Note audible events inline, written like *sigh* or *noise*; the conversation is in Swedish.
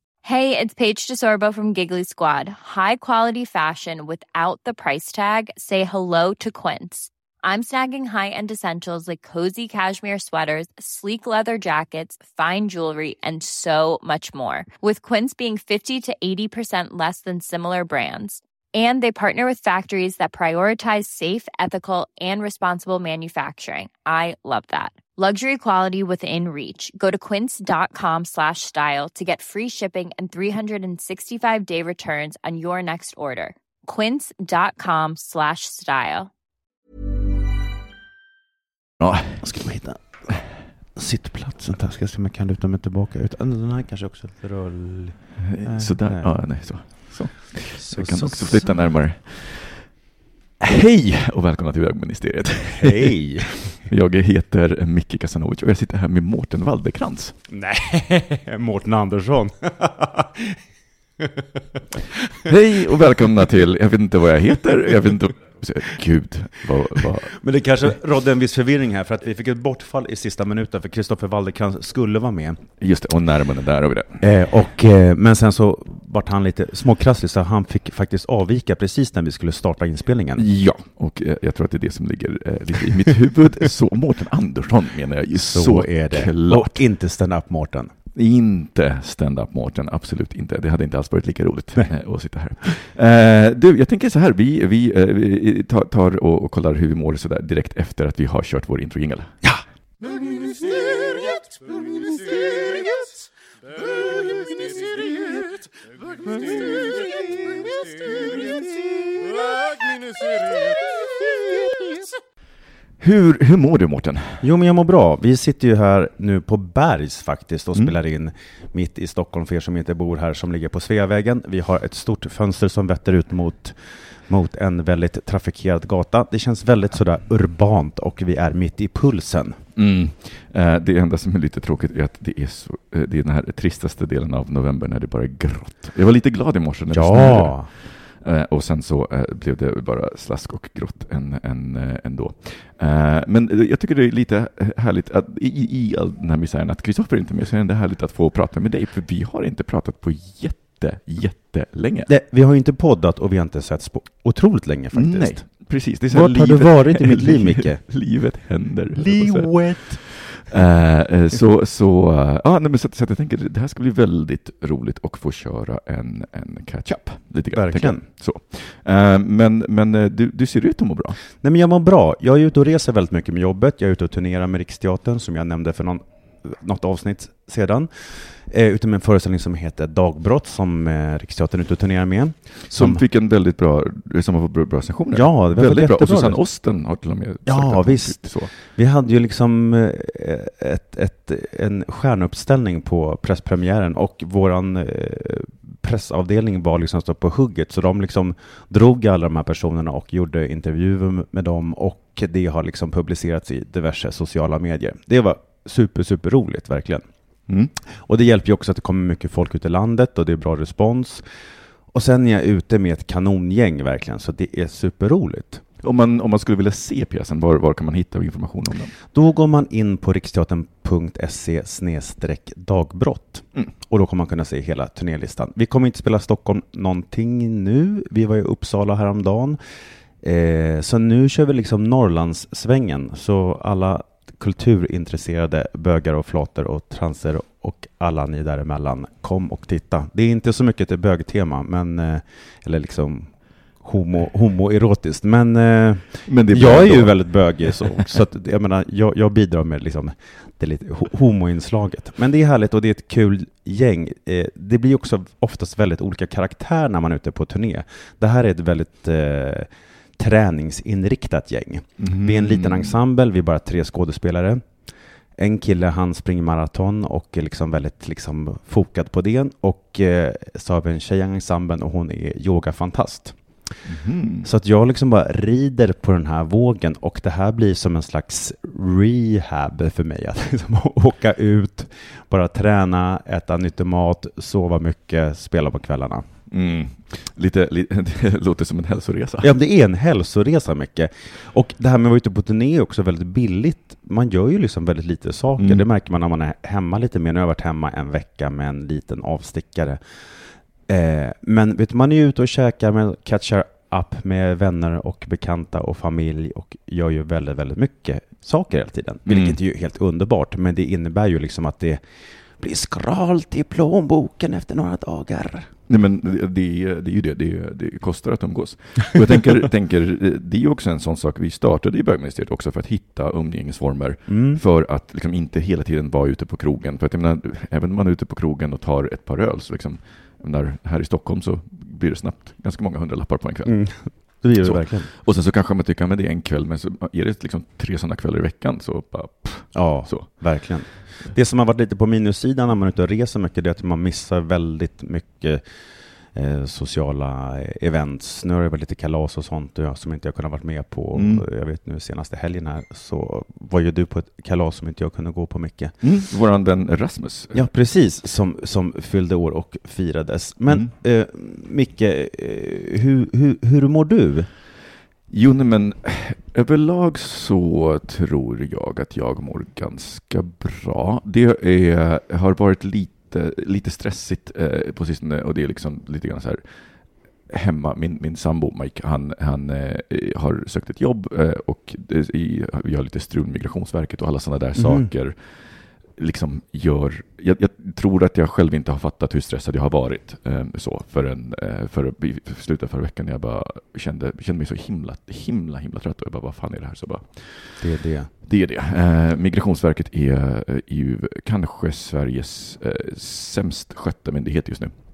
Hey, it's Paige DeSorbo from Giggly Squad. High quality fashion without the price tag. Say hello to Quince. I'm snagging high-end essentials like cozy cashmere sweaters, sleek leather jackets, fine jewelry, and so much more. With Quince being 50 to 80% less than similar brands. And they partner with factories that prioritize safe, ethical, and responsible manufacturing. I love that. Luxury quality within reach. Go to quince.com slash style to get free shipping and 365 day returns on your next order. Quince.com slash style. Ja, ska bara hitta sittplatsen. Där. Ska jag se om jag kan luta mig tillbaka. Äh, den här kanske också är rörlig. Sådär, ja, nej, så. Så. Så, Jag kan så, också så. flytta närmare. Hej och välkomna till Bögministeriet. Hej! *laughs* Jag heter Micke Kasanovic och jag sitter här med Mårten Waldekrans. Nej, *laughs* Mårten Andersson. *laughs* Hej och välkomna till, jag vet inte vad jag heter, jag vet inte, gud, vad, vad, Men det kanske rådde en viss förvirring här för att vi fick ett bortfall i sista minuten för Kristoffer Waldekrans skulle vara med. just det, och närmare där har vi det. Eh, och, eh, men sen så vart han lite småkrasslig så han fick faktiskt avvika precis när vi skulle starta inspelningen. Ja, och eh, jag tror att det är det som ligger eh, lite i mitt huvud. Så Mårten Andersson menar jag ju Så, är det. Klart. Och inte stand-up Mårten. Inte stand-up Mårten, absolut inte. Det hade inte alls varit lika roligt eh, att sitta här. Eh, du, jag tänker så här, vi, vi, eh, vi tar, tar och, och kollar hur vi mår så där direkt efter att vi har kört vår introjingel. Ja! Hur, hur mår du Mårten? Jo, men jag mår bra. Vi sitter ju här nu på Bergs faktiskt och Mm. spelar in mitt i Stockholm för er som inte bor här som ligger på Sveavägen. Vi har ett stort fönster som vetter ut mot, mot en väldigt trafikerad gata. Det känns väldigt sådär urbant och vi är mitt i pulsen. Mm. Eh, det enda som är lite tråkigt är att det är, så, eh, det är den här tristaste delen av november när det bara är grått. Jag var lite glad i morse när det snöade. Ja, Eh, och sen så eh, blev det bara slask och grått än, än, eh, ändå. Eh, men eh, jag tycker det är lite härligt att i, i all den här misären att Kristoffer inte är med så är det härligt att få prata med dig för vi har inte pratat på jätte, jättelänge. det, vi har ju inte poddat och vi har inte setts på otroligt länge faktiskt. Nej, precis. Det är Vart har du livet- varit i mitt liv, *laughs* Micke? livet händer. Livet! Eh, eh, så, så, eh, ja, nej, men så, att- så att jag tänker det här ska bli väldigt roligt att få köra en, en catch-up. Lite grann, Verkligen. Så. Eh, men men du, du ser ut att må bra. Nej, men jag mår bra. Jag är ute och reser väldigt mycket med jobbet. Jag är ute och turnerar med Riksteatern, som jag nämnde för någon, något avsnitt sedan. Eh, ute med en föreställning som heter Dagbrott, som eh, Riksteatern är ute och turnerar med. Som fick en väldigt bra, som har fått bra, bra recensioner. Ja, det var väldigt bra. Och. Susanne Osten har till och med Ja, visst. Så. Vi hade ju liksom eh, ett, ett, en stjärnuppställning på presspremiären och våran eh, pressavdelning var liksom på hugget, så de liksom drog alla de här personerna och gjorde intervjuer med dem och det har liksom publicerats i diverse sociala medier. Det var super, super roligt, verkligen. Mm. Och det hjälper ju också att det kommer mycket folk ut i landet och det är bra respons. Och sen är jag ute med ett kanongäng verkligen, så det är superroligt. Om, man, om man skulle vilja se pjäsen, var, var kan man hitta information om den? Då går man in på riksteatern.se dagbrott Mm. och då kommer man kunna se hela turnélistan. Vi kommer inte spela Stockholm någonting nu. Vi var i Uppsala häromdagen. Eh, så nu kör vi liksom Norrlandssvängen. Så alla kulturintresserade bögar och flator och transer och alla ni däremellan, kom och titta. Det är inte så mycket ett bögtema, men, eh, eller liksom homo, homoerotiskt, men eh, Men jag är ju väldigt bögig så, *laughs* så att, jag menar, jag, jag bidrar med liksom det lite ho- homoinslaget. Men det är härligt och det är ett kul gäng. Eh, det blir också oftast väldigt olika karaktär när man är ute på turné. Det här är ett väldigt eh, träningsinriktat gäng. Vi är en liten ensemble, vi är bara tre skådespelare. En kille, han springer maraton och är liksom väldigt liksom fokad på det. Och eh, så har vi en tjej i ensemblen och hon är yogafantast. Mhm. Så att jag liksom bara rider på den här vågen och det här blir som en slags rehab för mig. Att liksom *laughs* åka ut, bara träna, äta nyttig mat, sova mycket, spela på kvällarna. Mm. Lite, li, *laughs* det låter som en hälsoresa. Ja, det är en hälsoresa mycket. Och det här med att vara ute på turné är också väldigt billigt. Man gör ju liksom väldigt lite saker. Mm. Det märker man när man är hemma lite mer. Nu har jag varit hemma en vecka med en liten avstickare. Eh, men vet man är ju ute och käkar, med, catchar up med vänner och bekanta och familj och gör ju väldigt, väldigt mycket saker hela tiden. Mm. Vilket är ju helt underbart, men det innebär ju liksom att det blir skralt i plånboken efter några dagar. Nej, men det, det, är ju det, det, det kostar att umgås. Och jag tänker, *laughs* tänker, det är ju också en sån sak, vi startade i bögministeriet också för att hitta umgängesformer Mm. för att liksom inte hela tiden vara ute på krogen. För att jag menar, även om man är ute på krogen och tar ett par öl, så liksom, menar, här i Stockholm så blir det snabbt ganska många hundralappar på en kväll. Mm. Det gör det verkligen. Och sen så kanske man tycker att det är en kväll, men så är det liksom tre sådana kvällar i veckan så bara, pff, Ja, så. verkligen. Det som har varit lite på minussidan när man är ute och reser mycket, det är att man missar väldigt mycket eh, sociala events. Nu har det varit lite kalas och sånt och jag, som inte jag kunnat varit med på. Mm. Jag vet nu senaste helgen här så var ju du på ett kalas som inte jag kunde gå på mycket. Mm. Våran vän Rasmus. Ja, precis, som, som fyllde år och firades. Men eh, Micke, eh, hur, hur, hur mår du? Jo, nej, men överlag så tror jag att jag mår ganska bra. Det är, har varit lite, lite stressigt eh, på sistone. Och det är liksom lite grann så här hemma, min, min sambo Mike, han, han eh, har sökt ett jobb eh, och vi har lite strul med Migrationsverket och alla sådana där Mhm. saker liksom gör, jag, jag tror att jag själv inte har fattat hur stressad jag har varit eh, så förrän eh, för, i slutet förra veckan när jag bara kände, kände mig så himla, himla, himla trött och jag bara, vad fan är det här? Så bara, Det är det. det är det. Eh, Migrationsverket är, eh, ju kanske Sveriges eh, sämst skötta myndighet just nu.